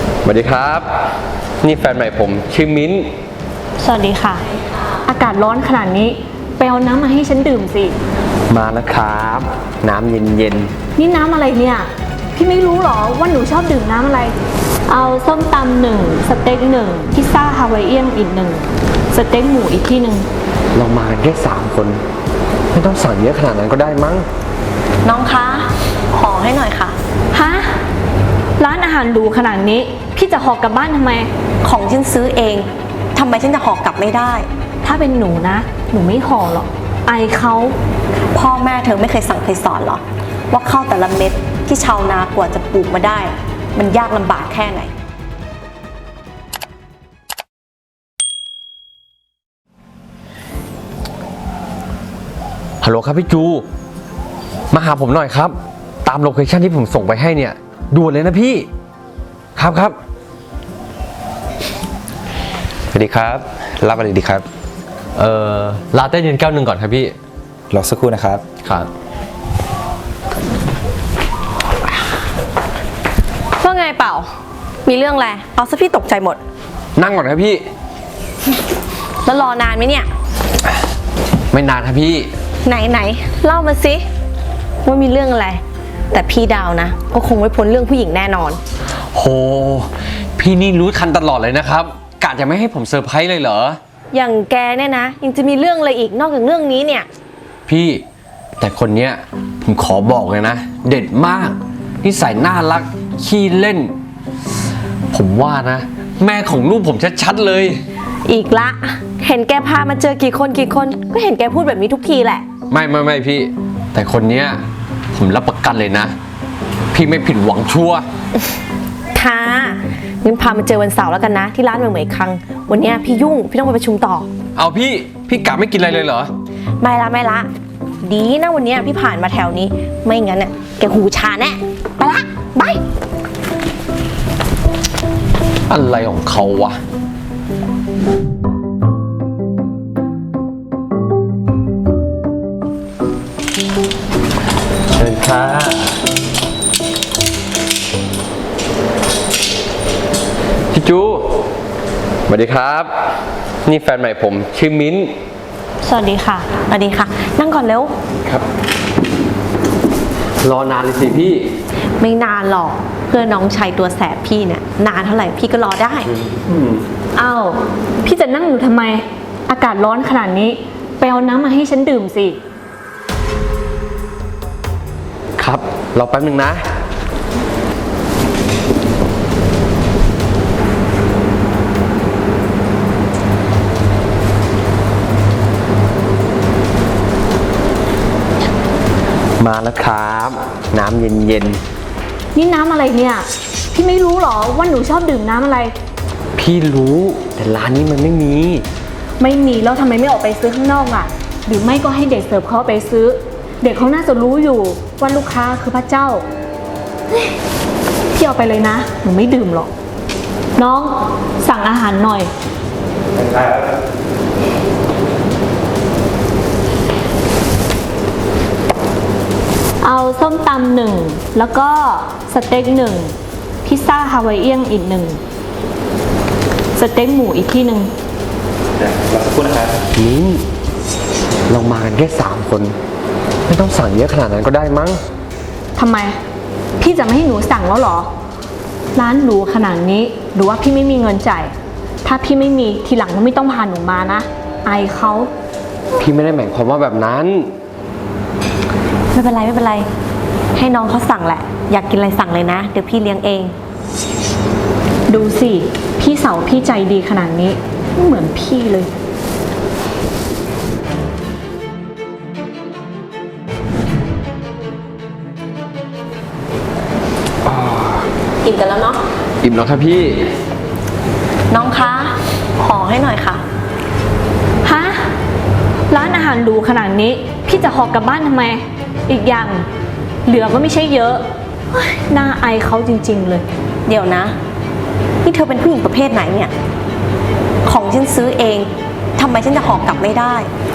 สวัสดีครับ นี่แฟนใหม่ผมชื่อมิ้นท์สวัสดีค่ะ อากาศร้อนขนาดนี้ ไปเอาน้ำมาให้ฉันดื่มสิ มาแล้วครับ น้ำเย็นนี่น้ำอะไรเนี่ย พี่ไม่รู้หรอว่าหนูชอบดื่มน้ำอะไร เอาส้มตำหนึ่งสเต็กหนึ่งพิซซ่าฮาวายเอียนอีกหนึ่งสเต็กหมูอีกที่หนึ่งๆเรามากันแค่สามคน ไม่ต้องสั่งเยอะขนาดนั้นก็ได้มั้ง น้องคะ ขอให้หน่อยค่ะฮะร้านอาหารหรูขนาดนี้ พี่จะหอกกลับบ้านทำไม ของฉันซื้อเองทำไมฉันจะหอกกลับไม่ได้ ถ้าเป็นหนูนะ หนูไม่ห่อหรอกไอเขาพ่อแม่เธอไม่เคยสั่งเคยสอนเหรอ ว่าข้าวแต่ละเม็ดที่ชาวนากว่าจะปลูกมาได้ มันยากลำบากแค่ไหน ฮัลโหลครับพี่จู มาหาผมหน่อยครับ ตามโลเคชั่นที่ผมส่งไปให้เนี่ยด่วนเลยนะพี่ ครับครับสวัสดีครับ รับอะไรดีครับ เอ่อลาเต้เย็นแก้วหนึ่งก่อนครับพี่ รอสักครู่นะครับ ครับ ว่าไงเปล่า มีเรื่องอะไร เอาซะพี่ตกใจหมด นั่งก่อนครับพี่ แล้วรอนานไหมเนี่ย ไม่นานครับพี่ ไหนไหนเล่ามาสิว่ามีเรื่องอะไร แต่พี่ดาวนะ ก็คงไม่พ้นเรื่องผู้หญิงแน่นอน โห พี่นี่รู้ทันตลอดเลยนะครับกะจะไม่ให้ผมเซอร์ไพรส์เลยเหรอ อย่างแกเนี่ยนะยังจะมีเรื่องอะไรอีกนอกจากเรื่องนี้เนี่ย พี่แต่คนเนี้ยผมขอบอกเลยนะ เด็ดมาก นิสัยน่ารัก ขี้เล่น ผมว่านะ แม่ของลูกผมชัดๆเลย อีกละ เห็นแกพามาเจอกี่คนกี่คน ก็เห็นแกพูดแบบนี้ทุกทีแหละ ไม่ไม่ไม่พี่ แต่คนเนี้ยผมรับประกันเลยนะ พี่ไม่ผิดหวังชัวร์ ค่ะงั้นพามาเจอวันเสาร์แล้วกันนะ ที่ร้านเหมยเหมยคัง วันเนี้ยพี่ยุ่งพี่ต้องไปประชุมต่อ เอาพี่พี่กะไม่กินอะไรเลยเหรอ ไม่ละไม่ละ ดีนะวันเนี้ยพี่ผ่านมาแถวนี้ ไม่งั้นเนี่ยแกหูชาแน่ไปละบายอะไรของเขาวะ เชิญค่ะ พี่จูสวัสดีครับ นี่แฟนใหม่ผมชื่อมิ้นท์สวัสดีค่ะ สวัสดีค่ะ นั่งก่อนเร็ว ครับ รอนานเลยสิพี่ ไม่นานหรอก เพื่อนน้องชายตัวแสบพี่เนี่ยนานเท่าไหร่พี่ก็รอได้ อ้าว พี่จะนั่งอยู่ทำไม อากาศร้อนขนาดนี้ ไปเอาน้ำมาให้ฉันดื่มสิ ครับ รอแป๊บหนึ่งนะ มาแล้วครับ น้ำเย็นนี่น้ำอะไรเนี่ย พี่ไม่รู้หรอว่าหนูชอบดื่มน้ำอะไร ๆ พี่รู้แต่ร้านนี้มันไม่มี ไม่มีแล้วทำไมไม่ออกไปซื้อข้างนอกอะ หรือไม่ก็ให้เด็กเสิร์ฟเขาเอาไปซื้อ เด็กเขาน่าจะรู้อยู่ว่าลูกค้าคือพระเจ้าเฮ้ยพี่เอาไปเลยนะ หนูไม่ดื่มหรอก น้องสั่งอาหารหน่อย เอา ส้มตำหนึ่งแล้วก็สเต็กหนึ่งพิซซ่าฮาวายเอียนอีกหนึ่งสเต็กหมูอีกที่หนึ่งรอสักครู่นะครับมิ้นเรามากันแค่สามคน ไม่ต้องสั่งเยอะขนาดนั้นก็ได้มั้งทำไม พี่จะไม่ให้หนูสั่งแล้วเหรอ ร้านหรูขนาดนี้หรือว่าพี่ไม่มีเงินจ่ายถ้าพี่ไม่มีทีหลังก็ไม่ต้องพาหนูมานะไอายเขา พี่ไม่ได้หมายความว่าแบบนั้น ไม่เป็นไรไม่เป็นไร ให้น้องเขาสั่งแหละ อยากกินอะไรสั่งเลยนะ เดี๋ยวพี่เลี้ยงเอง ดูสิ พี่เสาวพี่ใจดีขนาดนี้ไม่เหมือนพี่เลย อิ่มกันแล้วเนาะ อิ่มแล้วครับพี่ น้องคะ ขอให้หน่อยค่ะ ฮะ ร้านอาหารหรูขนาดนี้ พี่จะหอกกลับบ้านทำไม อีกอย่างเหลือก็ไม่ใช่เยอะเฮ้ยน่าไอายเขาจริง ๆ เลย เดี๋ยวนะ นี่เธอเป็นผู้หญิงประเภทไหนเนี่ย ของฉันซื้อเองทำไมฉันจะหอกกลับไม่ได้